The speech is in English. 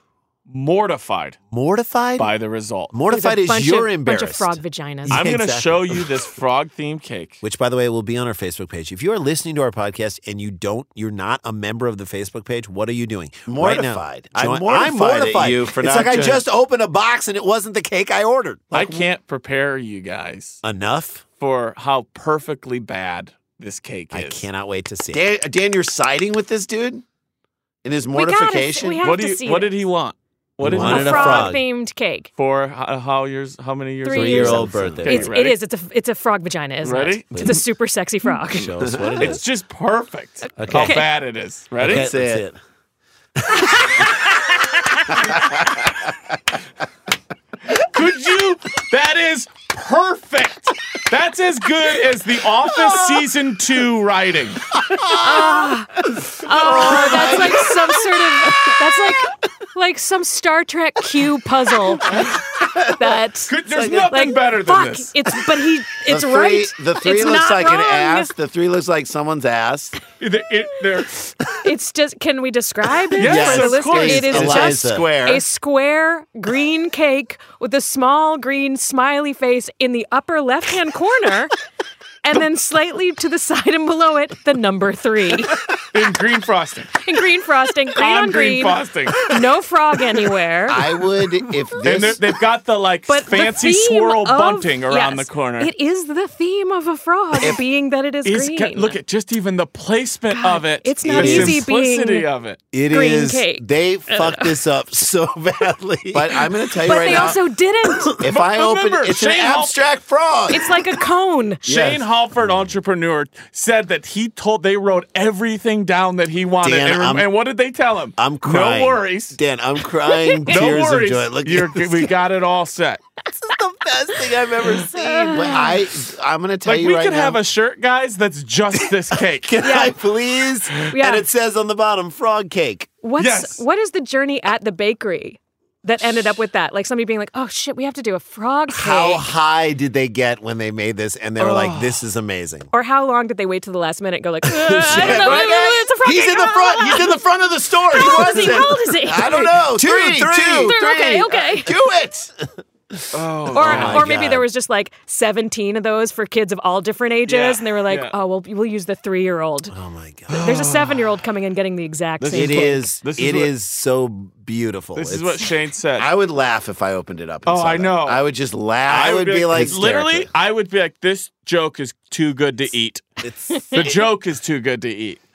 mortified Mortified? by the result. There's a Mortified is bunch you're of, embarrassed. Bunch of frog vaginas. I'm going to Exactly. show you this frog themed cake. which by the way will be on our Facebook page. If you are listening to our podcast and you don't, you're not a member of the Facebook page, what are you doing? Mortified. Right I'm now, mortified at you for it's not like I doing- just opened a box and it wasn't the cake I ordered. I Like, can't prepare you guys enough. for how perfectly bad this cake is. I cannot wait to see it. Dan, Dan, you're siding with this dude in his gotta s- mortification. we have- What, do to you, see what this. did he want? What He did wanted he a a frog frog. themed cake. for how, how years? How many years? Three old? years Three-year-old birthday. Okay, It's, it ready? is. It's a it's a frog vagina, isn't Ready? it? It's a super sexy frog. Show us what it is. It's just perfect. Okay. How bad it is. Ready? Okay, That's let's it. see Could you? That is perfect. That's as good as The Office season two writing. Oh, that's like some sort of that's like like some Star Trek Q puzzle. That Could- there's nothing better than fuck, this. It's but he it's the three, right. The three it's looks not like wrong. an ass. The three looks like someone's ass. It- it- they're- It's just can we describe it Yes, for the of listener? course. It is Eliza. just square. a square green cake with a small green smiley face in the upper left hand corner. And then slightly to the side and below it, the number three. And in green frosting. green frosting, green on, On green frosting. no frog anywhere. I would if And they're- this. they've got the like But the fancy theme swirl of- bunting around yes, the corner. It is the theme of a frog, being that it is It's green. ca- look at just even the placement of it. it's the not easy simplicity being- of it. It Green is- cake. They fucked this up so badly. but I'm going to tell you but right they now. also didn't. if I open, remember, it's Shane an Hall- abstract frog. it's like a cone. Shane Halford, entrepreneur, said that he told they wrote everything down that he wanted. Dan, and, rem- I'm- and what did they tell him? I'm crying. No worries. Dan, I'm crying No tears worries. of joy. Look, You're, this we got it all set. is the best thing I've ever seen. But I, I'm going to tell Like you we right could now. have a shirt, guys, that's just this cake. Can I please? Yeah. And it says on the bottom, frog cake. What's Yes. what is the journey at the bakery that ended up with that? Like somebody being like, "Oh shit, we have to do a frog cake." How high did they get when they made this? And they were like, "This is amazing." or how long did they wait to the last minute? And go like, "Uh, I don't know, Frog it's a frog He's cake. in the front. He's in the front of the store. He How old was is he? in- How old is he? I don't know. Two, Three, three. two, Three, three. okay, okay. Do it. Oh, Or, my or maybe God. there was just like 17 of those for kids of all different ages, Yeah, and they were like, yeah. oh, well, we'll use the three year old. Oh my god. There's a seven year old coming and getting the exact This same It cake. is. It This is is what- so beautiful. this is It's- what Shane said. I would laugh if I opened it up. and Oh, saw I that. know. I would just laugh. I would be like- literally, hysterically. I would be like, this joke is too good to eat. it's The joke is too good to eat.